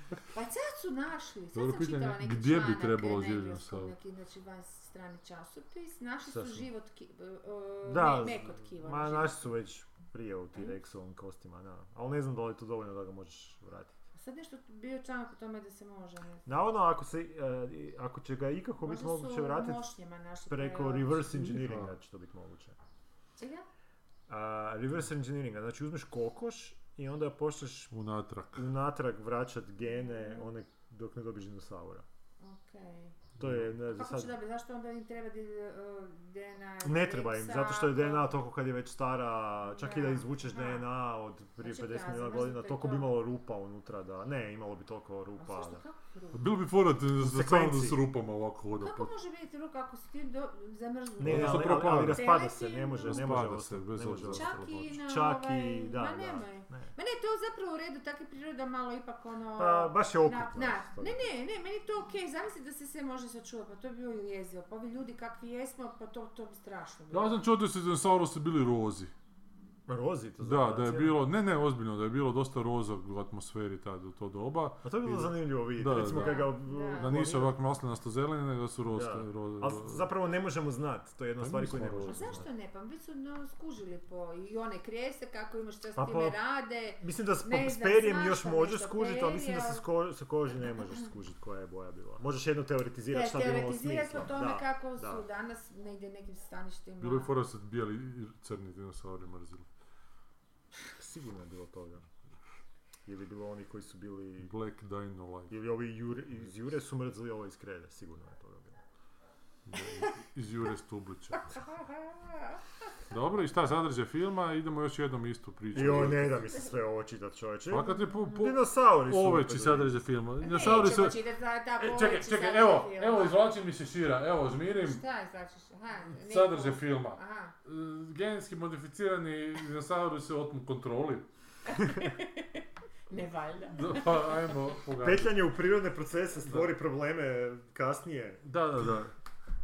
Pa sad su našli, sad Dobro sam pitanje, čitala neki gdje bi članak, trebalo e, na živjeti engleskom, dinosaur? Neki, znači, van strani časopis, našli Šta su su? život ki, uh, Da, mek od kiva. ma ono naši život. su već prije u T-Rexovom kostima, da. Ali ne znam da li je to dovoljno da ga možeš vratiti. Sad nešto bio članak o tome da se može, ne znam. Navodno, ako, se, e, i- ako Pa će ga ikako biti Možda moguće su u vratiti mošnjama našli. pa je preko ovo- reverse Smiha. engineeringa će to biti moguće. Čega? A, reverse engineeringa, znači uzmeš kokoš i onda pošleš Unatrag. unatrag vraćat gene one dok ne dobiš dinosaura. Okej. To je, ne znam, Kako će sad... dobiti, zašto onda im treba di- uh, DNA? Ne treba im, Rexa, zato što je DNA ako- toliko kad je već stara, čak i da ono? Da, izvučeš da. DNA od prije Znači, 50 ja milijuna znam, godina, zato je toliko bi to. imalo rupa unutra da, ne, imalo bi toliko A rupa Pa zašto da. kako ruka? Bilo bi forat za samo da s sekvenciji. rupama ovako hodao. Kako može biti ruka ako si ti do, Pa zamrznuo? Ne, Odnosno ali, ali, propada. ali raspada se, Teleki, ne može, ne Raspada može se, ostati, bez ne može obzira. ostati. Čak i na Čak ovaj, i, da, ma da. nemoj. Ne. Ma ne, to je zapravo u redu, tak je priroda malo ipak ono... Pa baš je na, okrutno. na, stvarno. ne, ne, ne, meni je to okej, zamisli da se sve može sačuvati, pa to bi bilo jezivo, pa ovi ljudi kakvi jesmo, pa to, to bi strašno bilo. Ja sam čuo da su dinosaurusi bili rozi. Rozi to zove, Da, da je cijelo. bilo, ne ne, ozbiljno, da je bilo dosta roza u atmosferi tad u to doba. A to je bilo Da. zanimljivo vidjeti, Da, da, recimo da. kad ga... Da. Da nisu ovako maslinasto zelene, nego da su roz, Da. roz- Ali zapravo ne možemo znat, to je jedna Pa stvar koju nismo ne možemo A roze. znat. zašto ne? Pa vi su no, skužili po i one krijese, kako imaš što s Pa, time pa- rade. Mislim da s, Ne pa s znam, perjem svašta još možeš nešto, skužiti, ali mislim da perje, se s, ko, sa koži ne možeš skužiti koja je boja bila. Možeš jedno teoretizirati Te, šta bi imalo teoretizira smisla. smo o tome Da. kako su da. danas negdje nekim staništima. Bilo je fora da su bijeli i crni dinosauri mrzili. Sigurno je bilo toga. Ili bilo oni koji su bili... Black Dino Light. Ili ovi jure, iz Jure su mrzli ovo iz Krede, sigurno je toga bilo. Iz Jure Stublića. Dobro, i šta sadržaj filma, idemo još jednom istu priču. Jo, ne da mi se sve ovo čitat čoveče. Fakat je Pa po, po, Dinosauri su... oveći opet sadržaj filma. Dinosauri Dinosauri su... su... Čitati, ta, ta E, čekaj, poveći čekaj, sadržaj evo, filma. evo, izvlačim mi se šira, evo, žmirim. Šta je znači? Aha, ne- Sadržaj filma. Aha. E, Genetski modificirani dinosauri su otmu kontroli. Ne valjda. Da, pa, ajmo pogađati. Petljanje u prirodne procese stvori probleme kasnije. Da, da, da.